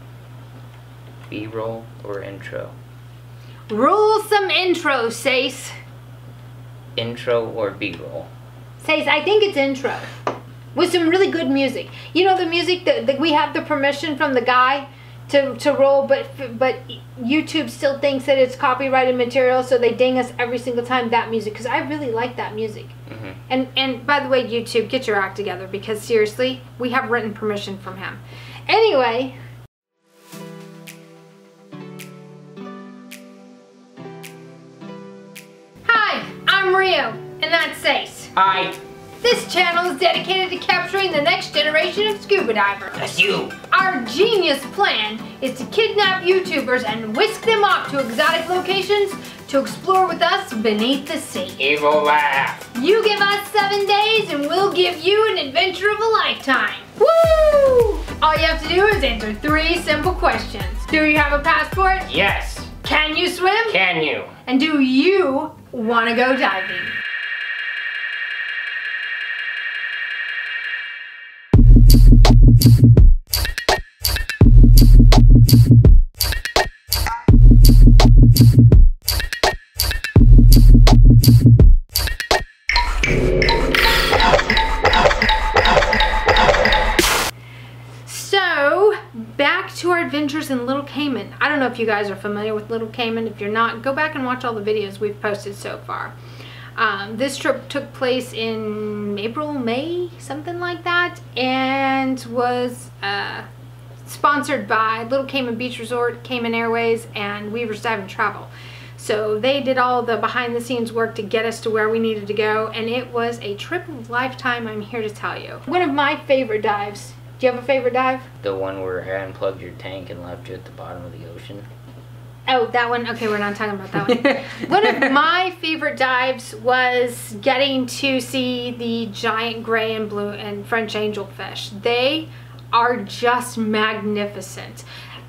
B-roll or intro? Roll some intro, Sace. Intro or B-roll? Sace, I think it's intro. With some really good music. You know the music that, that we have the permission from the guy to, to roll, but but YouTube still thinks that it's copyrighted material, so they ding us every single time that music. Because I really like that music. Mm-hmm. And and by the way, YouTube, get your act together because seriously, we have written permission from him. Anyway. Hi, I'm Rio, and that's Sace. Hi, This channel is dedicated to capturing the next generation of scuba divers. that's you. Our genius plan is to kidnap YouTubers and whisk them off to exotic locations to explore with us beneath the sea. Evil laugh. You give us seven days and we'll give you an adventure of a lifetime. Woo! All you have to do is answer three simple questions. Do you have a passport? Yes. Can you swim? Can you? And do you want to go diving? Back to our adventures in Little Cayman. I don't know if you guys are familiar with Little Cayman. If you're not, go back and watch all the videos we've posted so far. Um, this trip took place in April, May, something like that, and was uh, sponsored by Little Cayman Beach Resort, Cayman Airways, and Weaver's Dive and Travel. So they did all the behind the scenes work to get us to where we needed to go, and it was a trip of a lifetime, I'm here to tell you. One of my favorite dives. Do you have a favorite dive? The one where I unplugged your tank and left you at the bottom of the ocean. Oh, that one. Okay, we're not talking about that one. one of my favorite dives was getting to see the giant gray and blue and French angelfish. They are just magnificent.